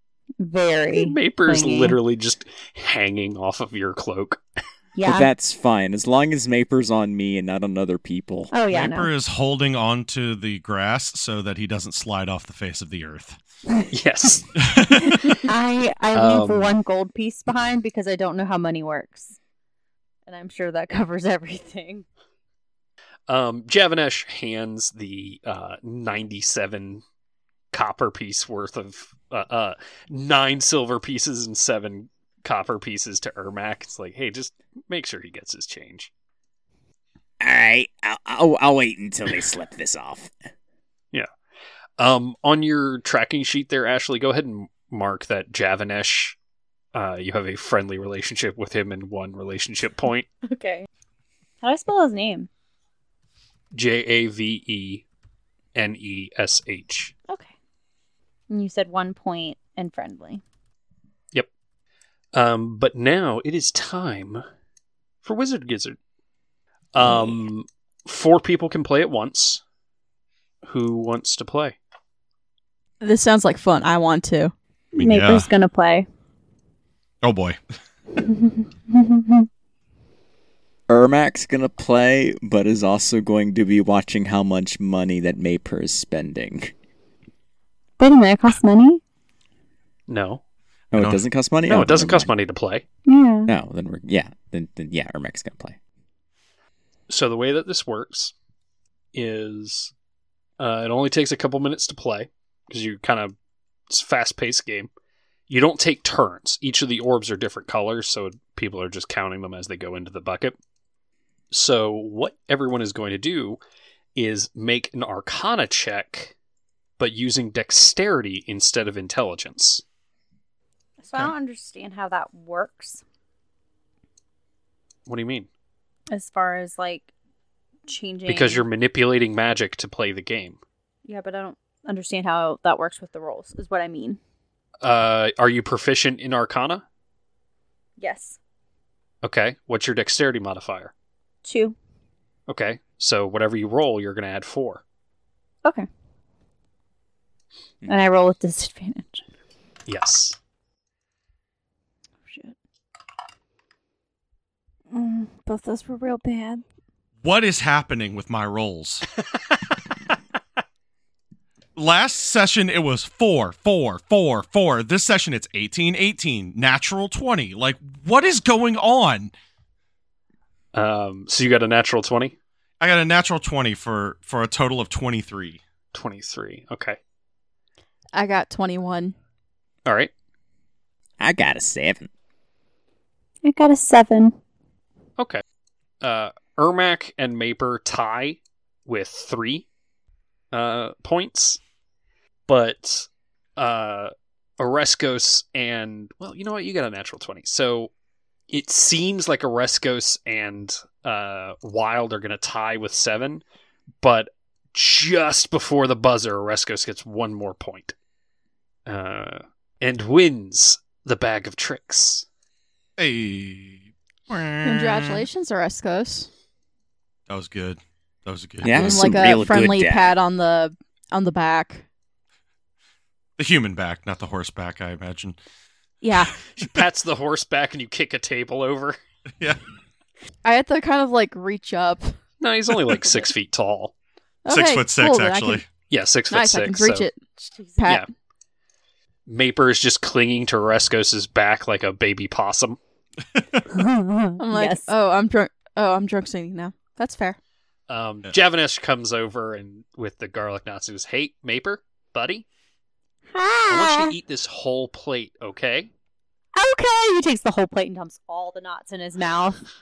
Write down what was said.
Very. Maper's Clingy. literally just hanging off of your cloak. But Yeah. that's fine, as long as Maper's on me and not on other people. oh yeah. Maper No. is holding on to the grass so that he doesn't slide off the face of the earth. Yes. I I leave Um, one gold piece behind because I don't know how money works, and I'm sure that covers everything. Um, Javanesh hands the uh, 97 copper piece worth of uh, uh, nine silver pieces and seven copper pieces to Ermac. It's like, hey, just make sure he gets his change. All right, I'll, I'll, I'll wait until they slip this off. Um, on your tracking sheet there, Ashley, go ahead and mark that Javanesh Uh, you have a friendly relationship with him and one relationship point. Okay. How do I spell his name? J A V E N E S H. Okay. And you said one point and friendly. Um, but now it is time for Wizard Gizzard. Um, four people can play at once. Who wants to play? This sounds like fun. I want to. I mean, Maker's gonna play. Oh boy. Ermac's gonna play, but is also going to be watching how much money that Maper is spending. Wait a minute, it costs money? No, Oh, No. it doesn't cost money. no, Oh, it doesn't never cost money to play. Yeah. mind. No, then we're yeah, then, then yeah, Ermac's gonna play. So the way that this works is uh, it only takes a couple minutes to play because you kind of it's a fast-paced game. You don't take turns. Each of the orbs are different colors, so people are just counting them as they go into the bucket. So what everyone is going to do is make an arcana check but using dexterity instead of intelligence. So I don't understand how that works What do you mean? as far as like changing Because you're manipulating magic to play the game. Yeah, but I don't understand how that works with the rolls, is what I mean. Uh, are you proficient in arcana? Yes. Okay. What's your dexterity modifier? Two. Okay. So whatever you roll, you're going to add four. Okay. Mm-hmm. And I roll with disadvantage. Yes. Shit. Mm, both those were real bad. What is happening with my rolls? Last session it was four, four, four, four. This session it's 18, 18, natural 20. Like, what is going on? Um, so you got a natural 20? I got a natural 20 for for a total of 23. 23. Okay. I got 21. All right. I got a seven. I got a seven. Okay. Uh, Ermac and Maper tie with three uh, points, but uh, Oreskos and well, you know what? You got a natural twenty, so it seems like Oreskos and uh, Wild are going to tie with seven, but just before the buzzer, Oreskos gets one more point uh, and wins the bag of tricks. Hey. Mm. Congratulations, Orescos. That was good. That was good. Yeah. Give was him some like real a good friendly dad. pat on the on the back. The human back, not the horse back, I imagine. Yeah. She pats the horse back, and you kick a table over. I had to kind of like reach up. No, he's only like six feet tall. six Okay, foot six, cool, then I can- actually. Yeah, six nice, foot I can six. reach so it. Pat. Maper is just clinging to Rescos's back like a baby possum. I'm like, yes. uh, oh, I'm drunk. Oh, I'm drunk singing now. That's fair. Um, Yeah. Javanesh comes over and with the garlic knots and goes, "Hey, Maper, buddy, I want you to Ah. eat this whole plate, okay? Ah, Okay. He takes the whole plate and dumps all the knots in his mouth.